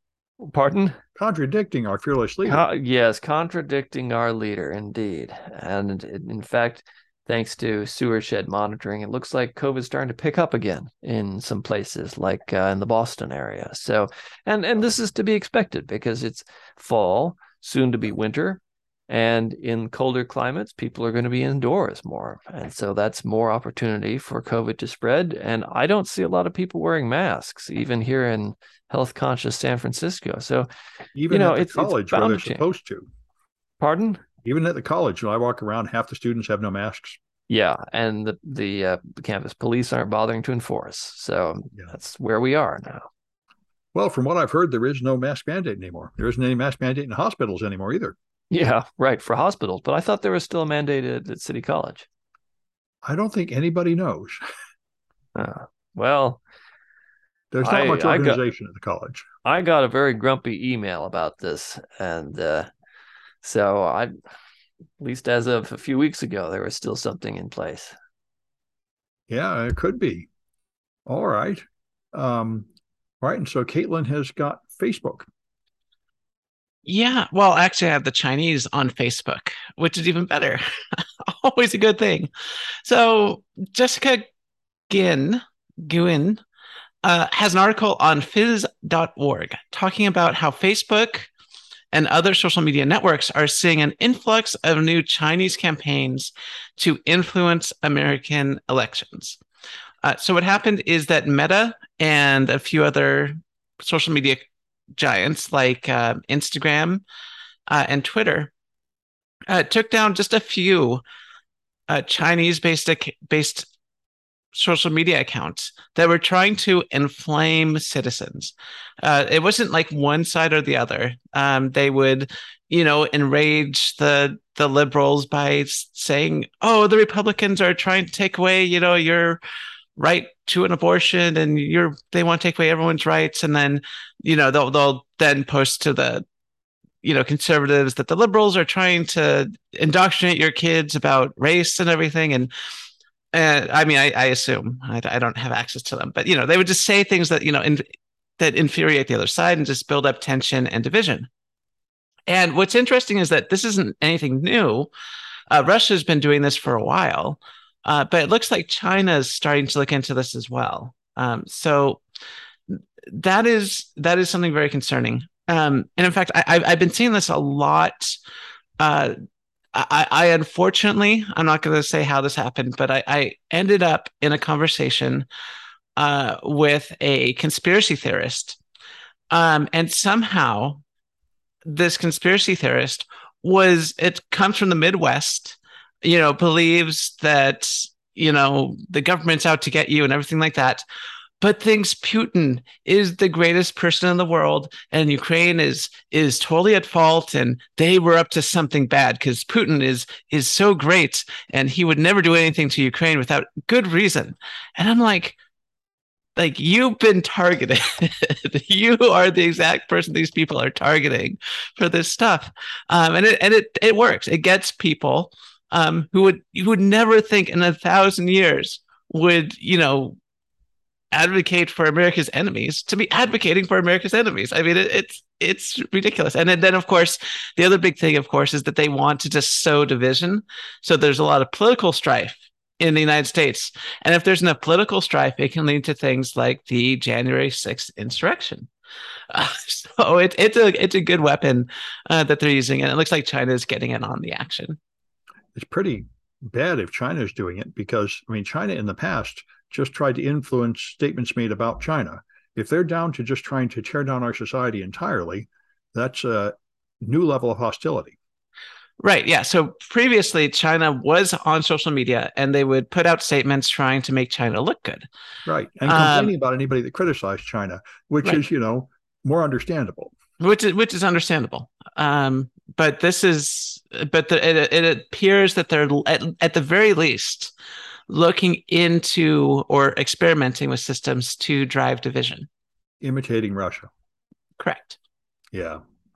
Pardon? Contradicting our fearless leader. Yes, contradicting our leader, indeed. And in fact, thanks to sewer shed monitoring, it looks like COVID's starting to pick up again in some places, like uh, in the Boston area. So, and and this is to be expected because it's fall, soon to be winter, and in colder climates, people are going to be indoors more, and so that's more opportunity for COVID to spread. And I don't see a lot of people wearing masks, even here in health conscious San Francisco. So, even you know, at the it's, college it's where they're supposed to. Pardon? Even at the college, when I walk around, half the students have no masks. Yeah, and the the, uh, the campus police aren't bothering to enforce. So yeah. that's where we are now. Well, from what I've heard, there is no mask mandate anymore. There isn't any mask mandate in hospitals anymore either. Yeah, right for hospitals. But I thought there was still a mandate at, at City College. I don't think anybody knows. Uh, well, there's not I, much organization got, at the college. I got a very grumpy email about this, and uh, so I, at least as of a few weeks ago, there was still something in place. Yeah, it could be. All right. Um, right. And so Caitlin has got Facebook. Yeah. Well, actually, I have the Chinese on Facebook, which is even better. Always a good thing. So Jessica Ginn, Guin uh, has an article on phys.org talking about how Facebook and other social media networks are seeing an influx of new Chinese campaigns to influence American elections. Uh, so, what happened is that Meta and a few other social media giants like uh, Instagram uh, and Twitter uh, took down just a few uh, Chinese based based social media accounts that were trying to inflame citizens. Uh, it wasn't like one side or the other. Um, they would, you know, enrage the the liberals by saying, "Oh, the Republicans are trying to take away, you know, your right to an abortion, and you're they want to take away everyone's rights." And then, you know, they'll they'll then post to the you know conservatives that the liberals are trying to indoctrinate your kids about race and everything and uh, I mean, I, I assume I, I, don't have access to them, but you know, they would just say things that you know in, that infuriate the other side and just build up tension and division. And what's interesting is that this isn't anything new. Uh, Russia's been doing this for a while, uh, but it looks like China is starting to look into this as well. Um, so that is that is something very concerning. Um, and in fact, I, have been seeing this a lot uh, I, I unfortunately, I'm not going to say how this happened, but I, I ended up in a conversation uh, with a conspiracy theorist. Um, and somehow this conspiracy theorist was, it comes from the Midwest, you know, believes that, you know, the government's out to get you and everything like that but thinks Putin is the greatest person in the world and Ukraine is is totally at fault and they were up to something bad because Putin is is so great and he would never do anything to Ukraine without good reason. And I'm like, like you've been targeted. you are the exact person these people are targeting for this stuff. Um, and it and it it works. It gets people um, who would you would never think in a thousand years would you know advocate for America's enemies to be advocating for America's enemies. I mean, it, it's it's ridiculous. And then, of course, the other big thing, of course, is that they want to just sow division. So there's a lot of political strife in the United States, and if there's enough political strife, it can lead to things like the January 6th insurrection. Uh, so it, it's a it's a good weapon uh, that they're using, and it looks like China is getting in on the action. It's pretty bad if China is doing it because I mean, China in the past just tried to influence statements made about China. If they're down to just trying to tear down our society entirely, that's a new level of hostility. Right. Yeah. So previously, China was on social media and they would put out statements trying to make China look good. Right. And complaining um, about anybody that criticized China, which right. is, you know, more understandable. Which is, which is understandable. Um, but this is, but the, it, it appears that they're at, at the very least looking into or experimenting with systems to drive division. Imitating Russia. Correct. Yeah.